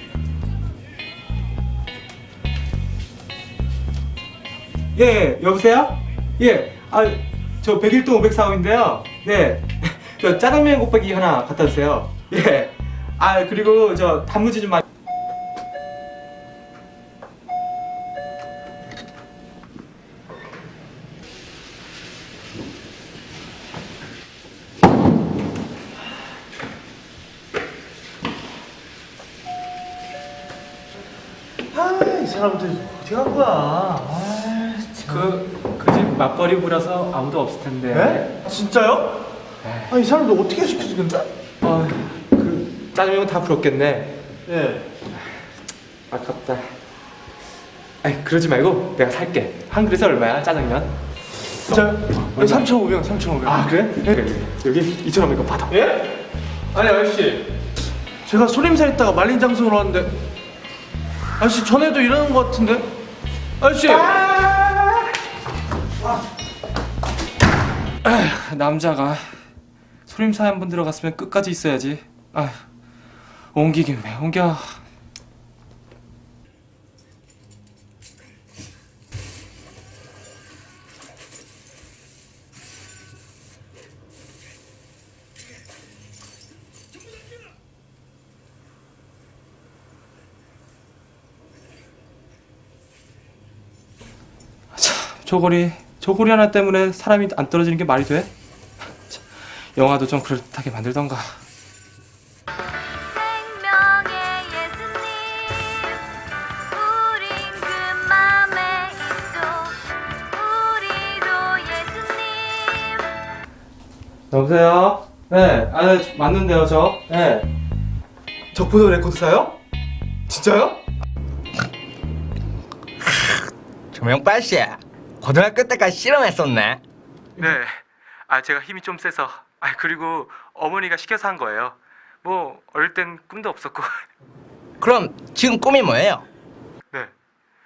예, 예, 여보세요? 예, 아, 저 101동 504호인데요. 네, 저 짜장면 곱빼기 하나 갖다 주세요. 예, 아, 그리고 저 단무지 좀 많이. 이 사람들 어디 간 거야? 아, 그, 그집 맞벌이 부려서 아무도 없을 텐데. 네? 진짜요? 아, 이 사람들 어떻게 시켜주겠는데? 아, 그 짜장면 다 부럽겠네. 예. 아깝다. 아이, 그러지 말고 내가 살게. 한 그릇에 얼마야, 짜장면? 진짜요? 3,500원, 3,500원. 아, 그래? 그래. 여기 2,000원 이거 받아. 예? 아니, 아저씨. 제가 소림사 있다가 말린 장성으로 왔는데. 아저씨, 전에도 이러는 거 같은데? 아저씨! 남자가 소림사에 한번 들어갔으면 끝까지 있어야지. 아, 옮기긴 왜 옮겨. 참, 조거리, 조거리 하나 때문에 사람이 안 떨어지는 게 말이 돼? 참, 영화도 좀 그럴듯하게 만들던가 생명의 예수님 우린 그 맘에 있고 우리도 예수님 여보세요? 네, 아, 맞는데요, 저. 네. 적포도 레코드 사요? 진짜요? 조명빨 씨, 고등학교 때까지 실험했었네. 네. 아, 제가 힘이 좀 세서. 아, 그리고 어머니가 시켜서 한 거예요. 뭐, 어릴 땐 꿈도 없었고. 그럼 지금 꿈이 뭐예요? 네.